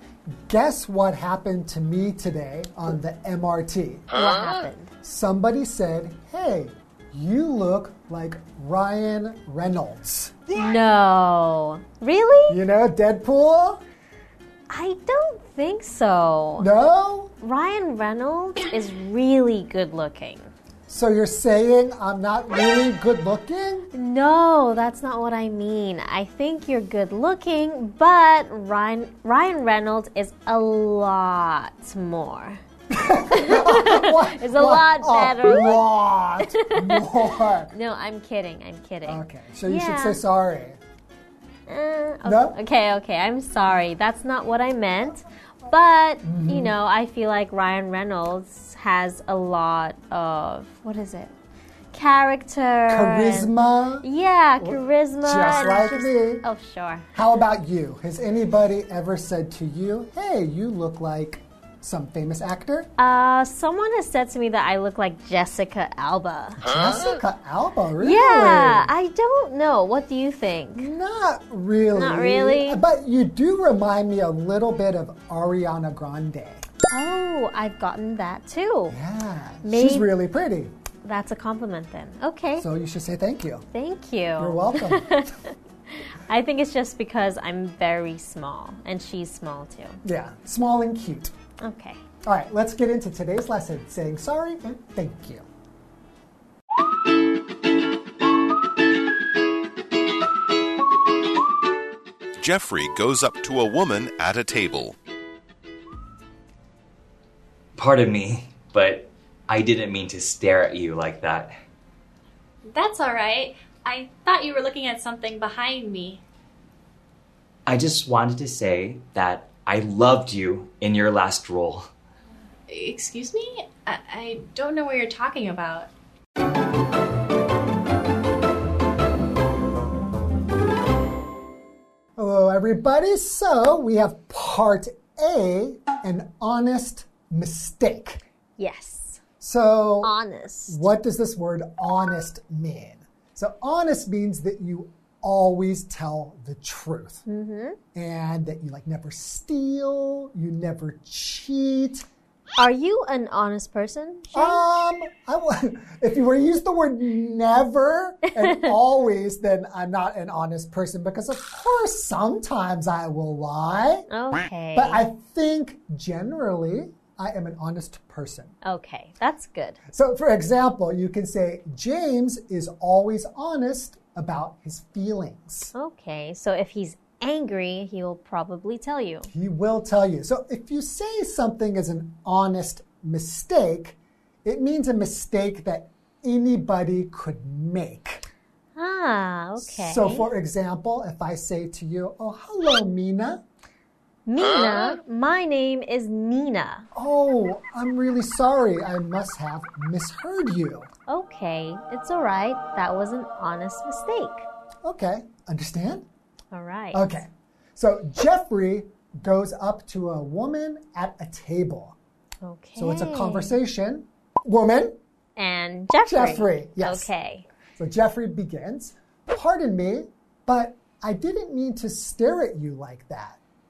Guess what happened to me today on the MRT? What happened? Somebody said, Hey, you look like Ryan Reynolds. No. Really? You know, Deadpool? I don't think so. No? Ryan Reynolds is really good looking. So you're saying I'm not really good looking? No, that's not what I mean. I think you're good looking, but Ryan, Ryan Reynolds is a lot more. What- It's a what- lot better A lot more. No, I'm kidding. I'm kidding. Okay, so you should Yeah. say sorry. Uh, okay, No? okay, okay. I'm sorry. That's not what I meant. But, Mm-hmm. you know, I feel like Ryan Reynolds has a lot of, what is it? Character. and- Charisma. Yeah, charisma. Just and like just- me. Oh, sure. How about you? Has anybody ever said to you, hey, you look like some famous actor? Uh, someone has said to me that I look like Jessica Alba. Oh. Jessica Alba, really? Yeah, I don't know. What do you think? Not really. Uh, Not really? But you do remind me a little bit of Ariana Grande. Oh, I've gotten that too. Yeah. Maybe- She's really pretty. That's a compliment then. Okay, So you should say thank you. thank you. You're welcome. I think it's just because I'm very small and she's small too. yeah. Small and cute. Okay. All right, let's get into today's lesson saying sorry and thank you. Jeffrey goes up to a woman at a table. Pardon me, but I didn't mean to stare at you like that. That's all right. I thought you were looking at something behind me. I just wanted to say that I loved you in your last role. Excuse me? I, I don't know what you're talking about. Hello, everybody. So we have part A an honest mistake. Yes. So, Honest. what does this word honest mean? So, honest means that you always tell the truth Mm-hmm. and that you like never steal, you never cheat. Are you an honest person? Shane? Um, I wa- if you were to use the word never and always, then I'm not an honest person because, of course, sometimes I will lie. Okay. But I think generally I am an honest person. okay, that's good. So, for example, you can say James is always honest about his feelings. Okay, so if he's angry, he will probably tell you. He will tell you. So, if you say something is an honest mistake, it means a mistake that anybody could make. Ah, okay. So, for example, if I say to you, Oh, hello, Mina. Mina, my name is Nina. Oh, I'm really sorry. I must have misheard you. Okay, it's all right. That was an honest mistake. Okay, understand? All right. Okay. So Jeffrey goes up to a woman at a table. Okay. So it's a conversation. Woman. And Jeffrey. Jeffrey, yes. Okay. So Jeffrey begins. Pardon me, but I didn't mean to stare at you like that.